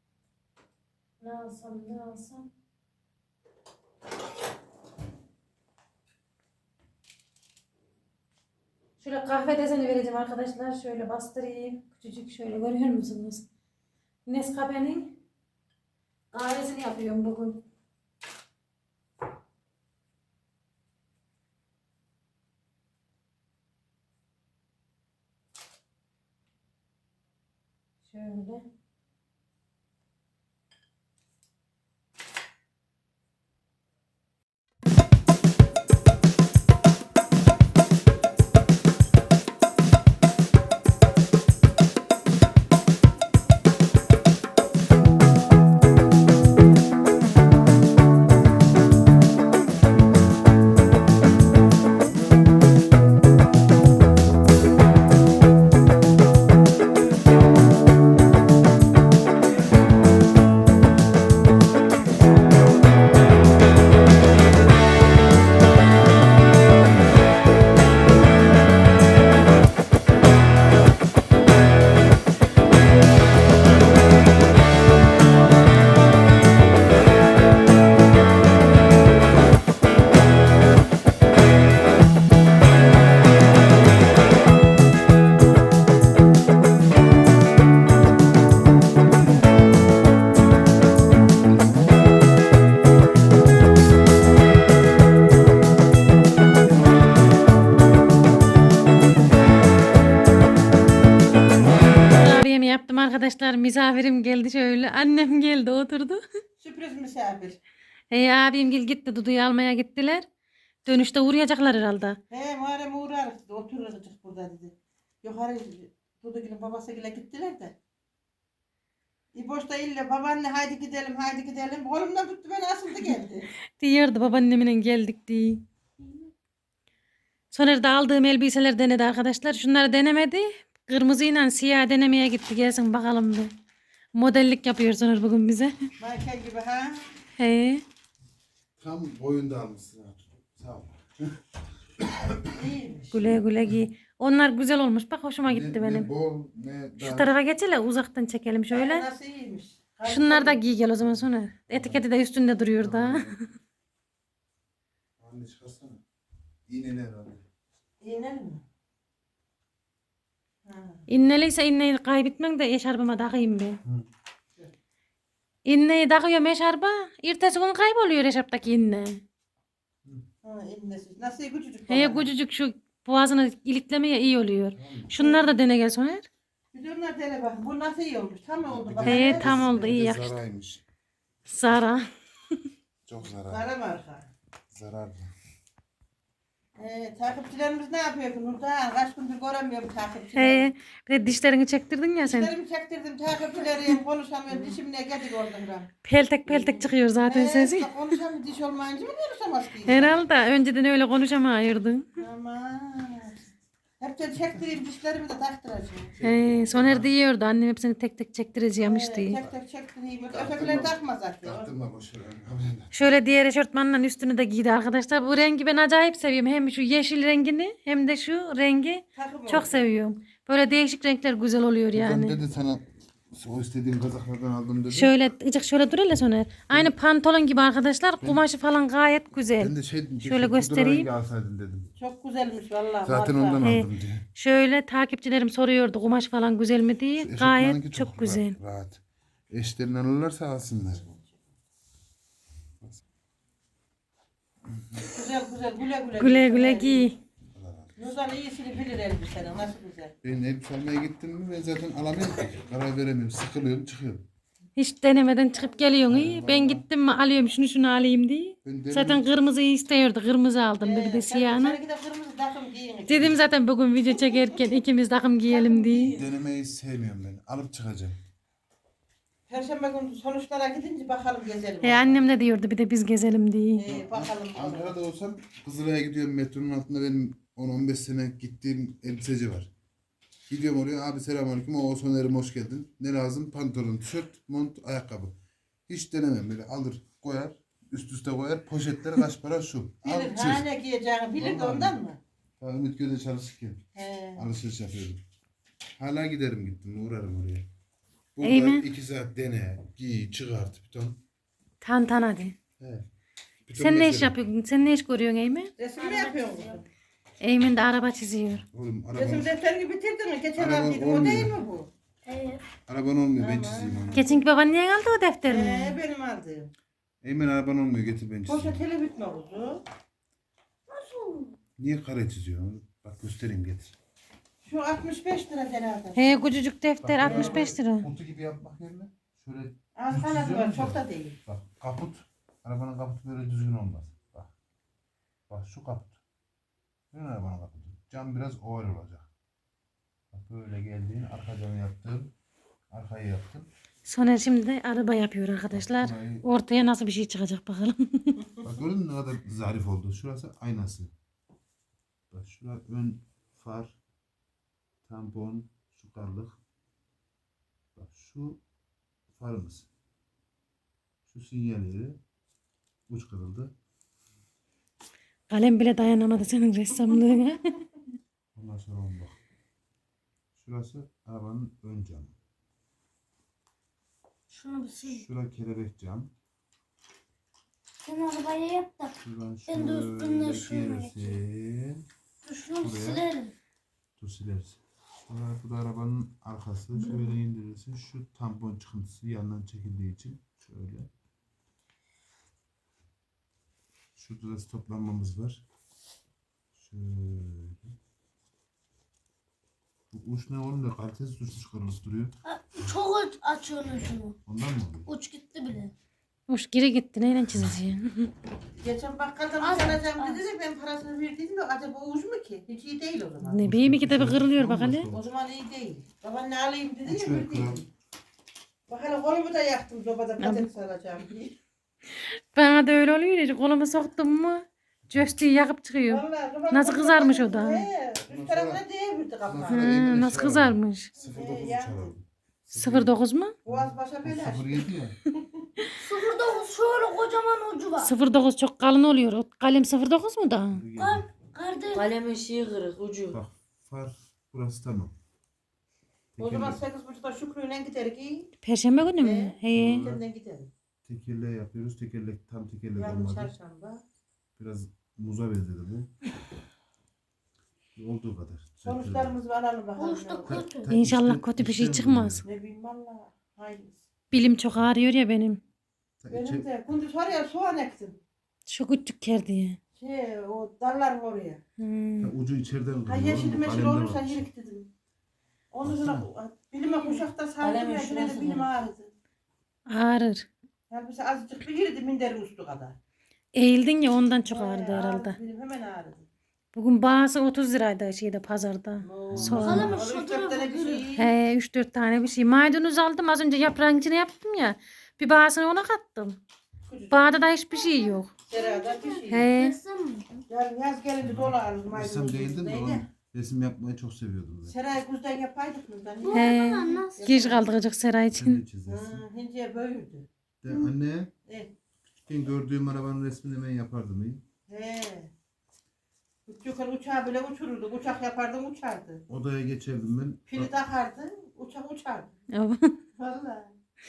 Ne alsam ne alsam. Şöyle kahve deseni vereceğim arkadaşlar. Şöyle bastırayım. Küçücük şöyle görüyor musunuz? Nescafe'nin kahvesini yapıyorum bugün. Arkadaşlar. Misafirim geldi şöyle. Annem geldi oturdu. Sürpriz misafir. Hey abim gel gitti. Dudu'yu almaya gittiler. Dönüşte uğrayacaklar herhalde. He Muharrem dedi. Otururuz burada dedi. Yukarı Dudu'nun babasıyla gittiler de. İboş da ille babaanne haydi gidelim haydi gidelim. Kolumdan tuttu beni asıldı geldi. Diyordu babaannemle geldik diye. Sonra da aldığım elbiseler denedi arkadaşlar. Şunları denemedi. Kırmızıyla siyah denemeye gitti. Gelsin bakalım bir. Modellik yapıyor Soner bugün bize. Manken gibi ha. He. Tam boyunda almışsın. Sağ ol. İyiymiş. Güle güle giy. Onlar güzel olmuş. Bak hoşuma gitti ne, benim. Ne bol ne Şu tarafa geçelim uzaktan çekelim şöyle. Nasıl iyiymiş. Şunlar da giy gel o zaman sonra. Etiketi de üstünde duruyor da. Anne çıkarsana. İğneler abi. İğneli mi? İnneliyse inneyi kaybetmen de eşarbıma takayım bir. İnneyi takıyorum eşarba. Ertesi gün kayboluyor eşarptaki inne. Ha, iğnesiz. Nasıl küçücük He küçücük şu boğazını iliklemeye iyi oluyor. Şunlar da dene gel Soner. Onlar dene bak. Bu nasıl iyi olmuş. Tam oldu. Bak. He tam oldu iyi yakıştı. Zaraymış. Zara. Çok zarar. Kara marka. Zararlı. Ee, takipçilerimiz ne yapıyor ki Nurdan? Kaç gündür göremiyorum takipçileri. He bir de dişlerini çektirdin ya sen. Dişlerimi çektirdim takipçilerim konuşamıyorum dişim ne geldik oradan. Peltek peltek çıkıyor zaten sesi. Ee, konuşamıyorum diş olmayınca mı konuşamaz ki? Herhalde önceden öyle konuşamayırdın. Aman. Hepten çektireyim dişlerimi de taktıracağım. He, Soner diyordu annem hepsini tek tek çektireceğimiş Ee, diye. tek tek çektireyim. Ötekileri takma zaten. Taktırma boşver. Şöyle diğer eşortmanla üstünü de giydi arkadaşlar. Bu rengi ben acayip seviyorum. Hem şu yeşil rengini hem de şu rengi Takım çok oldu. seviyorum. Böyle değişik renkler güzel oluyor Ben yani. dedi sana o istediğin kazaklardan aldım dedi. Şöyle ıcık şöyle dur hele Soner. Aynı pantolon gibi arkadaşlar. Kumaşı falan gayet güzel. Ben de şey dedim, Şöyle göstereyim. alsaydın dedim. Çok güzelmiş vallahi. Zaten ondan He. aldım diye. Şöyle takipçilerim soruyordu kumaş falan güzel mi diye. Eşofmanınki Gayet çok güzel. Rahat. rahat. Eşlerinden alırlarsa alsınlar. Güzel güzel güle güle. Güle güle giy. Nurdan iyisini bilir elbisenin nasıl güzel. Ben elbise almaya gittim mi ben zaten alamıyorum ki. Karar veremiyorum. Sıkılıyorum çıkıyorum. Hiç denemeden çıkıp geliyorsun iyi. Ben gittim mi alıyorum şunu şunu alayım diye. Ben. Zaten kırmızıyı istiyordu. Kırmızı aldım bir de Ee, siyahını. Seninki de kırmızı takım giyin. Dedim zaten bugün video çekerken ikimiz takım giyelim diye. Denemeyi sevmiyorum ben. Alıp çıkacağım. Perşembe günü sonuçlara gidince bakalım gezelim. He annem de diyordu bir de biz gezelim diye. Ee, bakalım. Ankara'da olsam Kızılay'a gidiyorum metronun altında benim 10-15 sene gittiğim elbiseci var. Gidiyorum oraya abi selamünaleyküm o Soner'im hoş geldin. Ne lazım? Pantolon, tişört, mont, ayakkabı. Hiç denemem böyle alır koyar üst üste koyar poşetleri kaç para şu. Al Bilir çık. ha ne giyeceğini bilir de Vallahi. ondan mı? Daha Ümitköy'de çalışırken He. alışveriş yapıyordum. Hala giderim gittim uğrarım oraya. Burada İyi mi? iki saat dene, giy, çıkart, piton. Tan tan hadi. He. Sen ne iş mesela. yapıyorsun? Sen ne iş görüyorsun Eymen? Resim mi yapıyorsun? Eymen de araba çiziyor. Oğlum Resim araban, defterini bitirdin mi? Geçen Araba aldıydım. O olmuyor. değil mi bu? Evet. araban olmuyor ben çizeyim onu. Geçenki baban niye aldı o defterini? Ee, benim aldığım. Eymen araban olmuyor getir ben çizeyim. Poşeteli bitme kuzu. Niye kare çiziyorsun? Bak göstereyim getir. Şu 65 lira herhalde. He küçücük defter Bak, 65 lira. Kutu gibi yapmak yerine şöyle Az kanatı var. Çok da değil. Bak kaput. Arabanın kaputu böyle düzgün olmaz. Bak. Bak şu kaput. Görün arabanın kaputu. Cam biraz oval olacak. Bak böyle geldiğin arka camı yaptım. Arkayı yaptım. Soner şimdi de araba yapıyor arkadaşlar. Burayı- Ortaya nasıl bir şey çıkacak bakalım. Bak gördün mü ne kadar zarif oldu. Şurası aynası. Bak şura ön far. Tampon. Şu karlık. Bak şu farımız. Şu sinyal yeri. Uç kırıldı. Kalem bile dayanamadı senin ressamlığına. Ondan sonra on bak. Şurası arabanın ön camı. Şunu bir sil. Şura kelebek cam. Sen arabayı yap da. Şuradan Ben de üstünden şunu. Dur şunu Buraya. silerim. Dur silersin. Sonra bu da arabanın arkası. Şöyle indirirsin. Şu tampon çıkıntısı yandan çekildiği için şöyle. Şurada da stoplanmamız var. Şöyle. Bu uç ne oğlum da kalitesiz uçmuş kırılıp duruyor. Çok uç açıyorsun şunu. Ondan mı oluyor? Uç gitti bile. Hoş geri gitti neyle çizeceksin? Geçen bakkaldan Az- bir alacağım az. dedi de ben parasını verdiydim de acaba uç mu ki? Hiç iyi değil o zaman. ne bileyim iki de bir kırılıyor bak hele. O zaman iyi değil. Baban ne alayım dedi Uç ya ver verdiydim. kral. Bak hele kolumu da yaktım sobada patates alacağım diye. Bana da öyle oluyor ya kolumu soktum mu Cöstüğü yakıp çıkıyor. Vallahi Nasıl kızarmış o da? He, üst tarafına değebildi kapağı. Sonra- Hı, nasıl kızarmış. 09'u ya. çalalım. 09 mu? Boğaz başa böyle açtı. 07 ya. 09 şöyle kocaman ucu var. 09 çok kalın oluyor. O kalem 09 mu da? 07. Kardeş. Kalemin şeyi kırık ucu. Bak far burası tamam. O zaman Tekerle, sekiz buçukta Şükrü'yle giderik iyi. Perşembe günü mü? He. He. Yeniden gidelim. Tekerle yapıyoruz. Tekerlek tam tekerlek Yarın olmadı. çarşamba. Biraz muza benzedi bu. Olduğu kadar. Sonuçlarımızı alalım bakalım. Olur. kötü. İnşallah kötü bir şey çıkmaz. Ne bileyim valla. Hayırlısı. Bilim çok ağrıyor ya benim. Ta Benim de kunduz var ya soğan ektim. Şu küçük ker diye. Şey o dallar oraya. Hmm. ta ucu içeriden Ha yeşil meşil olursa yirik dedim. Onun sonra bilime kuşakta sardım Kalemin ya şurası bilim mı? ağrıdı. Ağrır. Halbuki azıcık bir yirdi minderin üstü kadar. Eğildin ya ondan çok ağrıdı herhalde. Bilim hemen ağrıdı. Bugün bağısı 30 liraydı şeyde pazarda. Soğan. Vallahi şu şey. He 3-4 tane bir şey. Maydanoz aldım az önce yaprağın içine yaptım ya. Bir bağısını ona kattım. Bağda da hiçbir şey yok. Serada bir şey. He. Yarın yaz gelince dolu alırız Resim maydanoz. değildim de oğlum. Resim yapmayı çok seviyordum ben. Seray kuzdan yapaydık mı? He. Geç kaldık acık seray Sen de için. çizersin. Hı, Hindiye büyüdü. De anne Evet. küçükken gördüğüm arabanın resmini ben yapardım iyi. He. Yukarı uçağı bile uçururdu. Uçak yapardım uçardı. Odaya geçerdim ben. Pili takardı. Uçak uçardı. Vallahi.